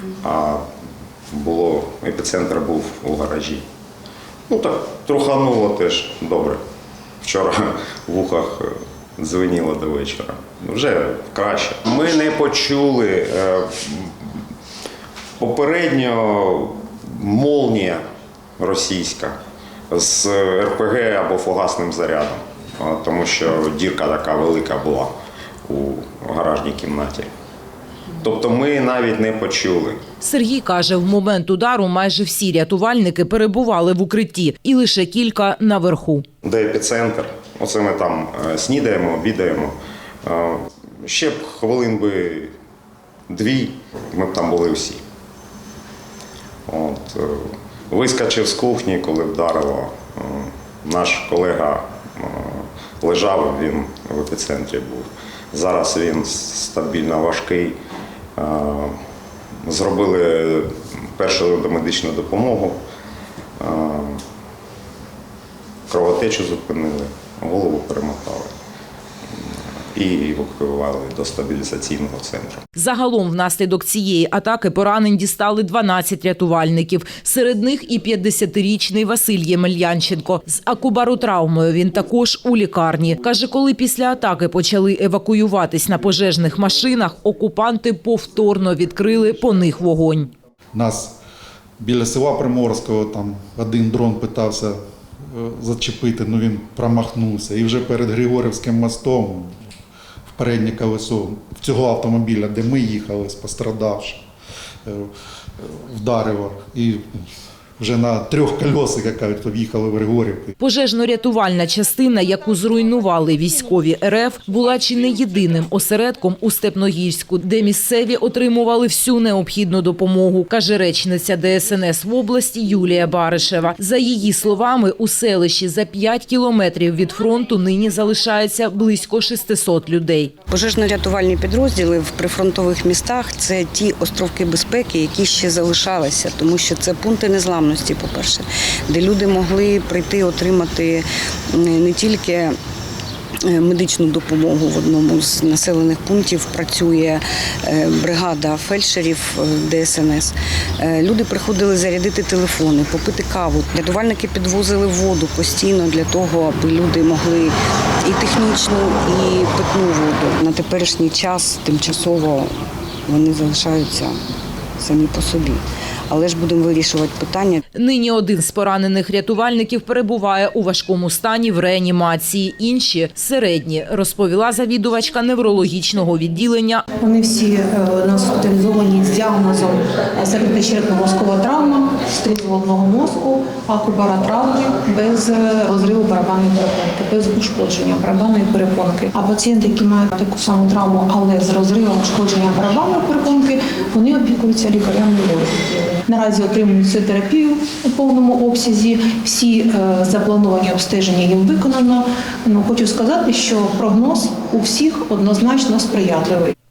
А було, епіцентр був у гаражі. Ну так, трухануло теж добре. Вчора в вухах е, дзвеніло до вечора. Вже краще. Ми не почули е, попередньо молнія російська з РПГ або фугасним зарядом, тому що дірка така велика була у гаражній кімнаті. Тобто ми навіть не почули. Сергій каже, в момент удару майже всі рятувальники перебували в укритті, і лише кілька наверху. Де епіцентр, оце ми там е, снідаємо, обідаємо. Е, Ще б хвилин би дві, ми б там були всі. От, е, вискочив з кухні, коли вдарило. Наш колега лежав, він в епіцентрі був. Зараз він стабільно важкий. Зробили першу домедичну допомогу. Кровотечу зупинили, голову перемотали і евакуювали до стабілізаційного центру. Загалом, внаслідок цієї атаки поранень дістали 12 рятувальників. Серед них і 50-річний Василь Ємельянченко. З акубаротравмою він також у лікарні. Каже, коли після атаки почали евакуюватись на пожежних машинах, окупанти повторно відкрили по них вогонь. Нас біля села Приморського там один дрон питався е, зачепити, ну він промахнувся. І вже перед Григорівським мостом переднє колесо цього автомобіля, де ми їхали, з пострадавшим, е, вдарило. І вже на трьох колесах, як кажуть, в'їхали в Григорівку. Пожежно-рятувальна частина, яку зруйнували військові РФ, була чи не єдиним осередком у Степногірську, де місцеві отримували всю необхідну допомогу, каже речниця ДСНС в області Юлія Баришева. За її словами, у селищі за 5 кілометрів від фронту нині залишається близько 600 людей. Пожежно-рятувальні підрозділи в прифронтових містах це ті островки безпеки, які ще залишалися, тому що це пункти незламності, по-перше, де люди могли прийти отримати не тільки е, медичну допомогу в одному з населених пунктів працює е, бригада фельдшерів е, ДСНС. Люди приходили зарядити телефони, попити каву. Рятувальники підвозили воду постійно для того, аби люди могли і технічну, і питну воду. На теперішній час тимчасово вони залишаються самі по собі. Але ж будемо вирішувати питання. Нині один з поранених рятувальників перебуває у важкому стані в реанімації. Інші середні, розповіла завідувачка неврологічного відділення Вони всі е, нас госпіталізовані з діагнозом середньо-черепно-мозкова травма, стріз головного мозку, акубара травми без е, розриву барабанної перепонки, без ушкодження барабанної перепонки. А пацієнти, які мають таку саму травму, але з розривом ушкодження барабанної перепонки, вони опікуються лікарями відділення. Наразі отримують цю терапію у повному обсязі. Всі е, заплановані обстеження їм виконано. Ну хочу сказати, що прогноз у всіх однозначно сприятливий.